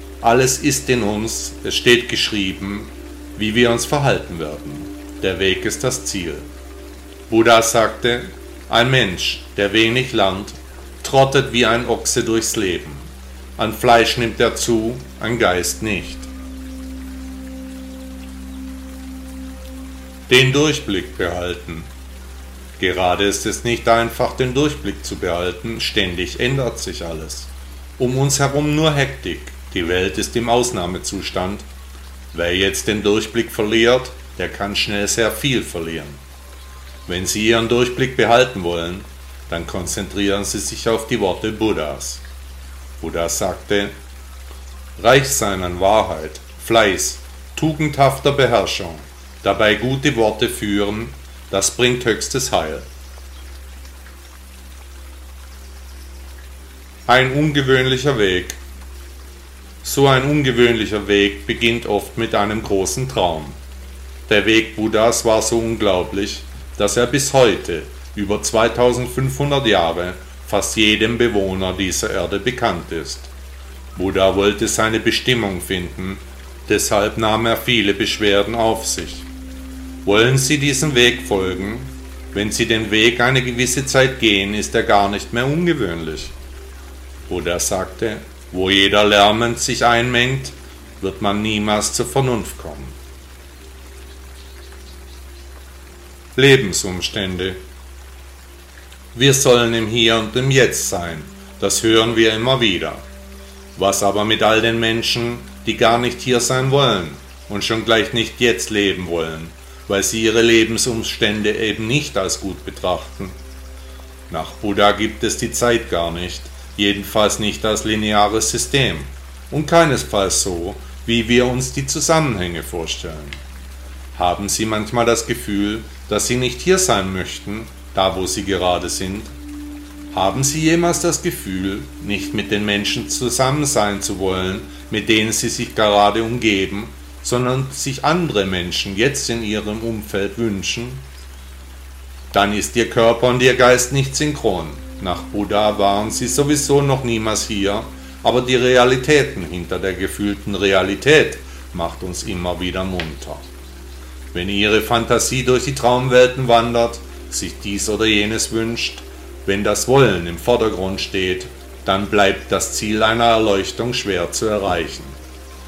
Alles ist in uns, es steht geschrieben, wie wir uns verhalten werden. Der Weg ist das Ziel. Buddha sagte, ein Mensch, der wenig lernt, trottet wie ein Ochse durchs Leben. An Fleisch nimmt er zu, an Geist nicht. Den Durchblick behalten. Gerade ist es nicht einfach, den Durchblick zu behalten, ständig ändert sich alles. Um uns herum nur Hektik, die Welt ist im Ausnahmezustand. Wer jetzt den Durchblick verliert, der kann schnell sehr viel verlieren. Wenn Sie Ihren Durchblick behalten wollen, dann konzentrieren Sie sich auf die Worte Buddhas. Buddha sagte, reich sein an Wahrheit, Fleiß, tugendhafter Beherrschung, dabei gute Worte führen, das bringt höchstes Heil. Ein ungewöhnlicher Weg. So ein ungewöhnlicher Weg beginnt oft mit einem großen Traum. Der Weg Buddhas war so unglaublich, dass er bis heute, über 2500 Jahre, fast jedem Bewohner dieser Erde bekannt ist. Buddha wollte seine Bestimmung finden, deshalb nahm er viele Beschwerden auf sich. Wollen Sie diesem Weg folgen? Wenn Sie den Weg eine gewisse Zeit gehen, ist er gar nicht mehr ungewöhnlich. Buddha sagte, wo jeder lärmend sich einmengt, wird man niemals zur Vernunft kommen. Lebensumstände wir sollen im Hier und im Jetzt sein. Das hören wir immer wieder. Was aber mit all den Menschen, die gar nicht hier sein wollen und schon gleich nicht jetzt leben wollen, weil sie ihre Lebensumstände eben nicht als gut betrachten? Nach Buddha gibt es die Zeit gar nicht, jedenfalls nicht als lineares System und keinesfalls so, wie wir uns die Zusammenhänge vorstellen. Haben Sie manchmal das Gefühl, dass Sie nicht hier sein möchten, da wo sie gerade sind? Haben Sie jemals das Gefühl, nicht mit den Menschen zusammen sein zu wollen, mit denen Sie sich gerade umgeben, sondern sich andere Menschen jetzt in Ihrem Umfeld wünschen? dann ist Ihr Körper und Ihr Geist nicht synchron. Nach Buddha waren Sie sowieso noch niemals hier, aber die Realitäten hinter der gefühlten Realität macht uns immer wieder munter. Wenn Ihre Fantasie durch die Traumwelten wandert, sich dies oder jenes wünscht, wenn das Wollen im Vordergrund steht, dann bleibt das Ziel einer Erleuchtung schwer zu erreichen.